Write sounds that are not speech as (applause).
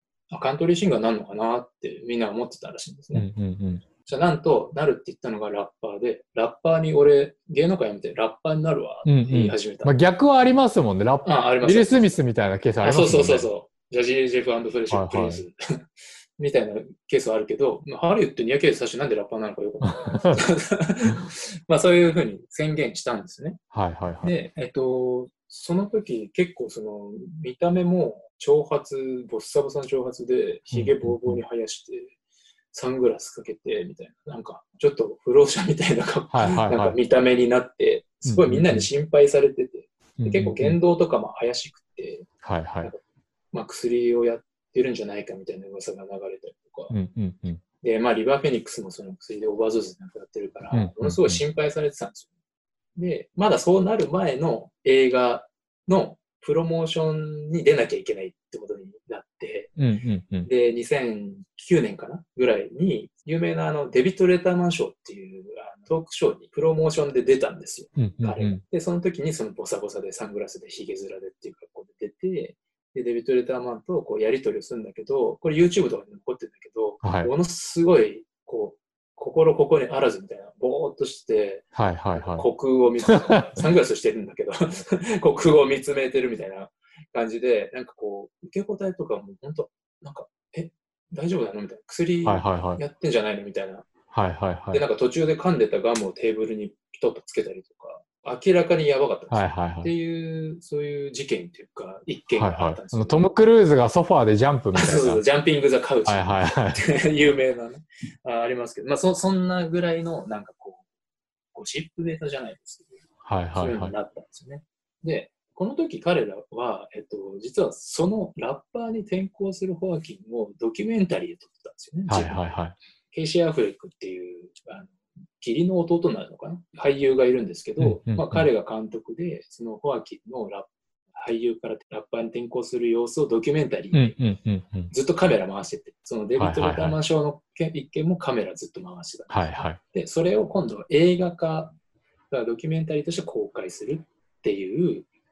あカントリーシンガーになるのかなってみんな思ってたらしいんですうんうね。んうん。じゃなんと、なるって言ったのがラッパーで、ラッパーに俺、芸能界辞めてラッパーになるわって言い始めた。まあ逆はありますもんね。ラップ。あ、ありまビすル・スミスみたいなケースあありますそもんね。うそうそうそう。ジャジー・ジェフフレッシュ・はいプはリいンス (laughs) みたいなケースはあるけど、まあハリウッドにニアケース最初なんでラッパーなのかよくわ (laughs) かんない。まあそういうふうに宣言したんですね。はいはいはい。で、えっと、その時結構その見た目も長髪、ボッサボサの長髪で、ひげぼうぼうに生やして、サングラスかけてみたいな、なんかちょっと不老者みたいな格好はいはいはいなんか見た目になって、すごいみんなに心配されてて、うんうでん結構言動とかも怪しくて、はいはい。まあ、薬をやってるんじゃないかみたいな噂が流れたりとか、うんうんうん。で、まあ、リバーフェニックスもその薬でオーバーゾーズで亡くなってるから、うんうんうんものすごい心配されてたんですよ。で、まだそうなる前の映画のプロモーションに出なきゃいけないってことになって、うんうんうん。で、2009年かなぐらいに、有名なあのデビット・レターマン賞っていうあのトークショーにプロモーションで出たんですよ。うんうん彼うがん。で、その時にそのボサボサでサングラスでヒゲ面でっていう格好で出て、で、デビッド・レターマンとこうやり取りをするんだけど、これ YouTube とかに残ってるんだけど、はいものすごい、こう、心ここにあらずみたいな、ぼーっとして、はいはいは虚空 (laughs) を見つめ、サングラスしてるんだけど、 (laughs) 虚空を見つめてるみたいな感じで、なんかこう、受け答えとかも本当なんか、え、大丈夫なのみたいな。薬い。はいやはいはい。ってんじゃないのみたいなはいはいはで、い。なんか途中で噛んでたガムをテーブルにピトッとつけたりとか、明らかにやばかったんですよ。はいはいはってい。いう、そういう事件っていうか、一件はいがあはったんい。ですそよ、のトム・クルーズがソファーでジャンプみたい (laughs) そうそうそうジャンピング・ザ・カウチ、な。はいはいはい。 (laughs) 有名なねあ、ありますけど、まあそ、そんなぐらいの、なんかこう、ゴシップデータじゃないですけど、はいはそういいうのはいに。なったんですよね。で、この時彼らは、えっと、実はそのラッパーに転向するホアキンをドキュメンタリーで撮ってたんですよね。はいはいはい。ケイシー・アフレックっていう、あの義理の弟になるのかな俳優がいるんですけうんうんど、うんまあ、彼が監督で、そのホアキンのラッ俳優からラッパーに転向する様子をドキュメンタリーうでんうんうんうん。ずっとカメラ回してて、そのデビッド・はいはいはいレターマン賞の件一件もカメラずっと回してた。はいはい。で、それを今度は映画化がドキュメンタリーとして公開するっていう